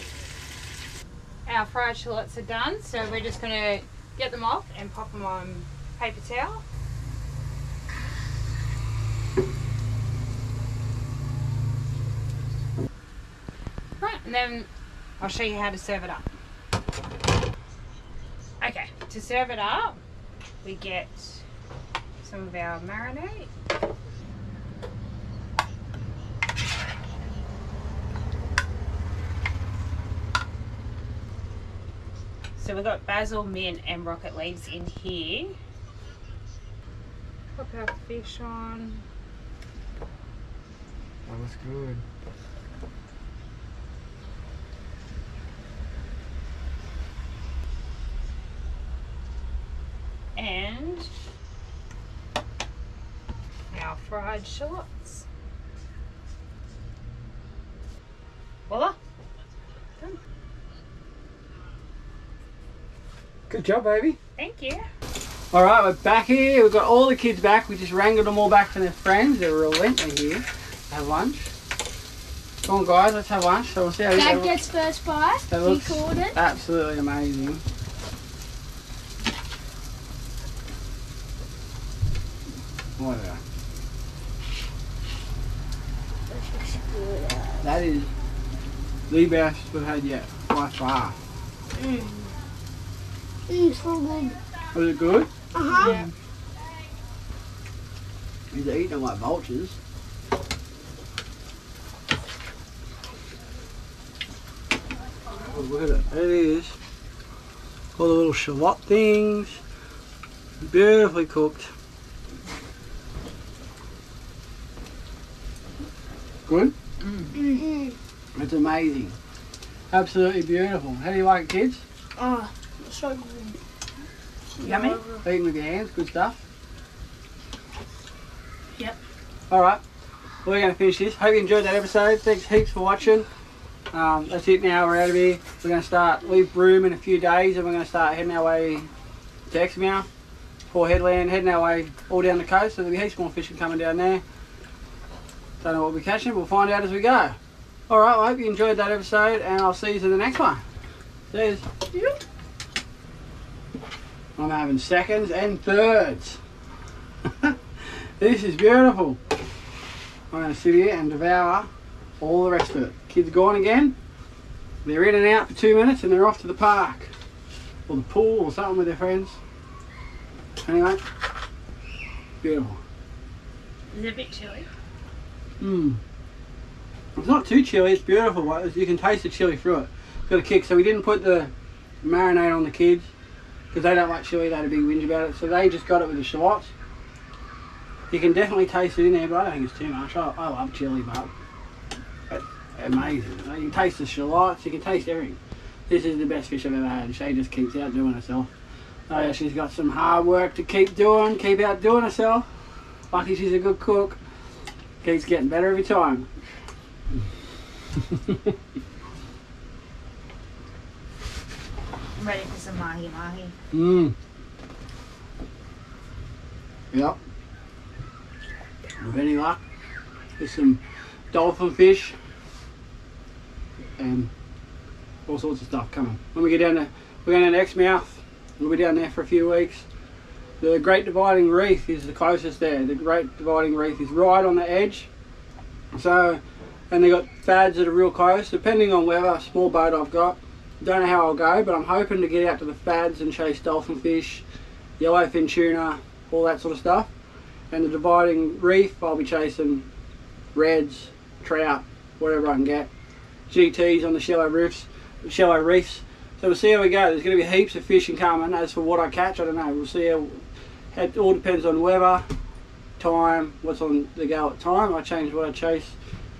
Our fried shallots are done, so we're just going to get them off and pop them on paper towel. And then I'll show you how to serve it up. Okay, to serve it up, we get some of our marinade. So we've got basil, mint, and rocket leaves in here. Pop our fish on. That looks good. and our fried shallots. Voila! Good job, baby. Thank you. All right, we're back here. We've got all the kids back. We just wrangled them all back from their friends. They're relentless here. Have lunch. Come on, guys. Let's have lunch. So we'll see how Dad that gets first bite. That He looks- called it. Absolutely amazing. What a- That is the best we've had yet, by far. Mm. Mm, so good. Was it good? Uh huh. Yeah. He's eating them like vultures. Oh, look at it. There it is. All the little shallot things. Beautifully cooked. Good? Mm-hmm. It's amazing. Absolutely beautiful. How do you like it, kids? Oh, so good. Yummy? Eating with your hands, good stuff. Yep. Alright, well, we're going to finish this. Hope you enjoyed that episode. Thanks heaps for watching. Um, that's it now, we're out of here. We're going to start, leave Broome in a few days and we're going to start heading our way to Exmouth, Port Hedland, heading our way all down the coast. So there'll be heaps more fishing coming down there. Don't know what we'll be catching, we'll find out as we go. Alright, well, I hope you enjoyed that episode and I'll see you to the next one. Cheers. I'm having seconds and thirds. this is beautiful. I'm going to sit here and devour all the rest of it. Kids gone again. They're in and out for two minutes and they're off to the park or the pool or something with their friends. Anyway, beautiful. Is it a bit chilly? Mmm. It's not too chilly, it's beautiful. You can taste the chili through it. It's got a kick. So we didn't put the marinade on the kids because they don't like chili, they had a big whinge about it. So they just got it with the shallots. You can definitely taste it in there, but I don't think it's too much. I, I love chili, but it's amazing. You can taste the shallots, you can taste everything. This is the best fish I've ever had. Shay just keeps outdoing herself. Oh yeah, she's got some hard work to keep doing, keep outdoing herself. Lucky she's a good cook. Keeps getting better every time. I'm ready for some mahi mahi. Mmm. Yep. With any luck, there's some dolphin fish and all sorts of stuff coming. When we get down to, we're going down to Exmouth, we'll be down there for a few weeks. The Great Dividing Reef is the closest there. The Great Dividing Reef is right on the edge. So, and they got fads that are real close, depending on whether small boat I've got. Don't know how I'll go, but I'm hoping to get out to the fads and chase dolphin fish, yellowfin tuna, all that sort of stuff. And the dividing reef, I'll be chasing reds, trout, whatever I can get. GTs on the shallow reefs, shallow reefs. So we'll see how we go. There's going to be heaps of fishing coming. As for what I catch, I don't know. We'll see how. It all depends on weather, time, what's on the go at time. I change what I chase